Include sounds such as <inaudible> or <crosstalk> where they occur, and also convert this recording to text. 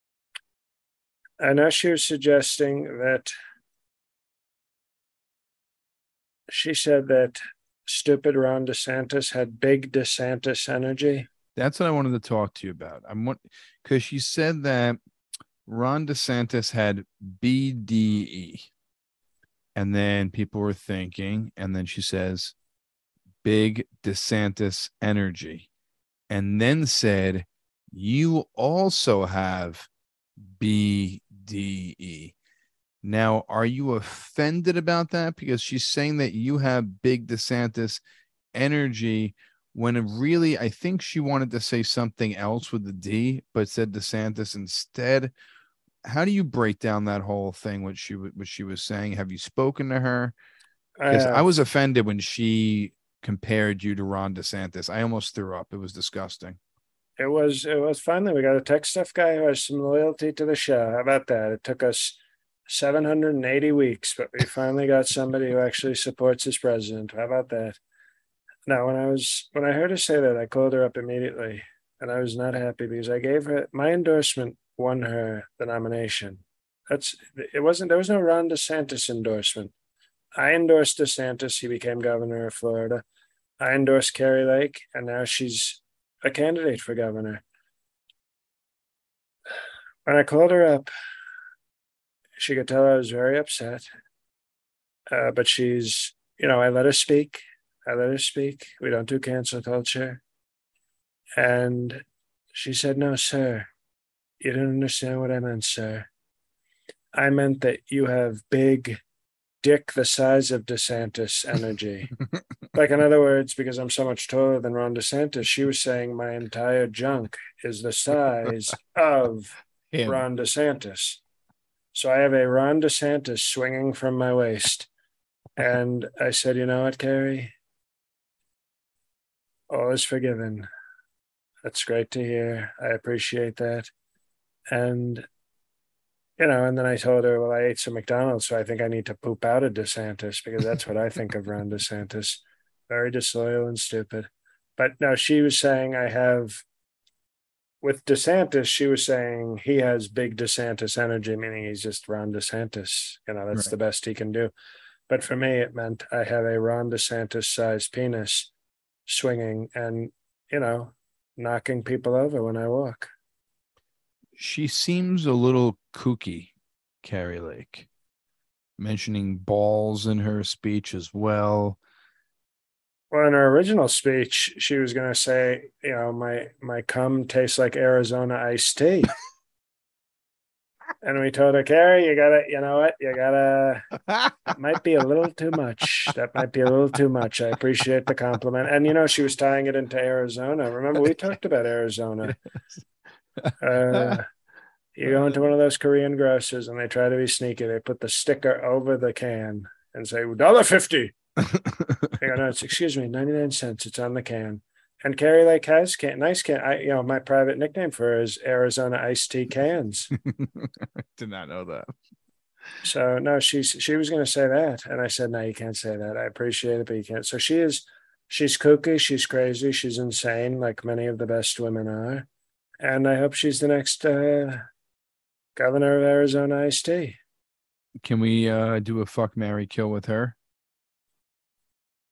I know she was suggesting that she said that stupid Ron DeSantis had big DeSantis energy. That's what I wanted to talk to you about. I'm because she said that Ron DeSantis had BDE. And then people were thinking, and then she says, big DeSantis energy. And then said, you also have BDE. Now, are you offended about that? Because she's saying that you have big DeSantis energy when really, I think she wanted to say something else with the D, but said DeSantis instead. How do you break down that whole thing? What she what she was saying? Have you spoken to her? Because Uh, I was offended when she compared you to Ron DeSantis. I almost threw up. It was disgusting. it was it was finally we got a tech stuff guy who has some loyalty to the show. How about that? It took us 780 weeks, but we finally got somebody who actually supports his president. How about that? Now, when I was when I heard her say that, I called her up immediately, and I was not happy because I gave her my endorsement won her the nomination. That's it. Wasn't there was no Ron DeSantis endorsement. I endorsed DeSantis. He became governor of Florida. I endorsed Kari Lake, and now she's a candidate for governor. When I called her up, she could tell I was very upset. Uh, but she's, you know, I let her speak. I let her speak. We don't do cancel culture. And she said, No, sir, you didn't understand what I meant, sir. I meant that you have big dick the size of DeSantis energy. <laughs> like, in other words, because I'm so much taller than Ron DeSantis, she was saying my entire junk is the size <laughs> of Him. Ron DeSantis. So I have a Ron DeSantis swinging from my waist. And I said, you know what, Carrie? All is forgiven. That's great to hear. I appreciate that. And, you know, and then I told her, well, I ate some McDonald's, so I think I need to poop out a DeSantis because that's what I think of Ron <laughs> DeSantis. Very disloyal and stupid. But no, she was saying I have with DeSantis, she was saying he has big DeSantis energy, meaning he's just Ron DeSantis. You know, that's right. the best he can do. But for me, it meant I have a Ron DeSantis sized penis swinging and, you know, knocking people over when I walk. She seems a little kooky, Kari Lake, mentioning balls in her speech as well well, in her original speech, she was going to say, you know, my my cum tastes like Arizona iced tea. and we told her, Kari, you gotta, you know what, you gotta. Might be a little too much. That might be a little too much. I appreciate the compliment. And you know, she was tying it into Arizona. Remember, we talked about Arizona. Uh, you go into one of those Korean grocers and they try to be sneaky. They put the sticker over the can and say dollar fifty. <laughs> Hang on, it's, excuse me, 99 cents. It's on the can. And Kari Lake has can nice can. I you know my private nickname for her is Arizona iced tea cans. <laughs> Did not know that. So no, she's she was going to say that, and I said no, you can't say that. I appreciate it, but you can't. So she is, she's kooky, she's crazy, she's insane, like many of the best women are, and I hope she's the next uh, governor of Arizona iced tea. Can we uh, do a fuck Mary kill with her?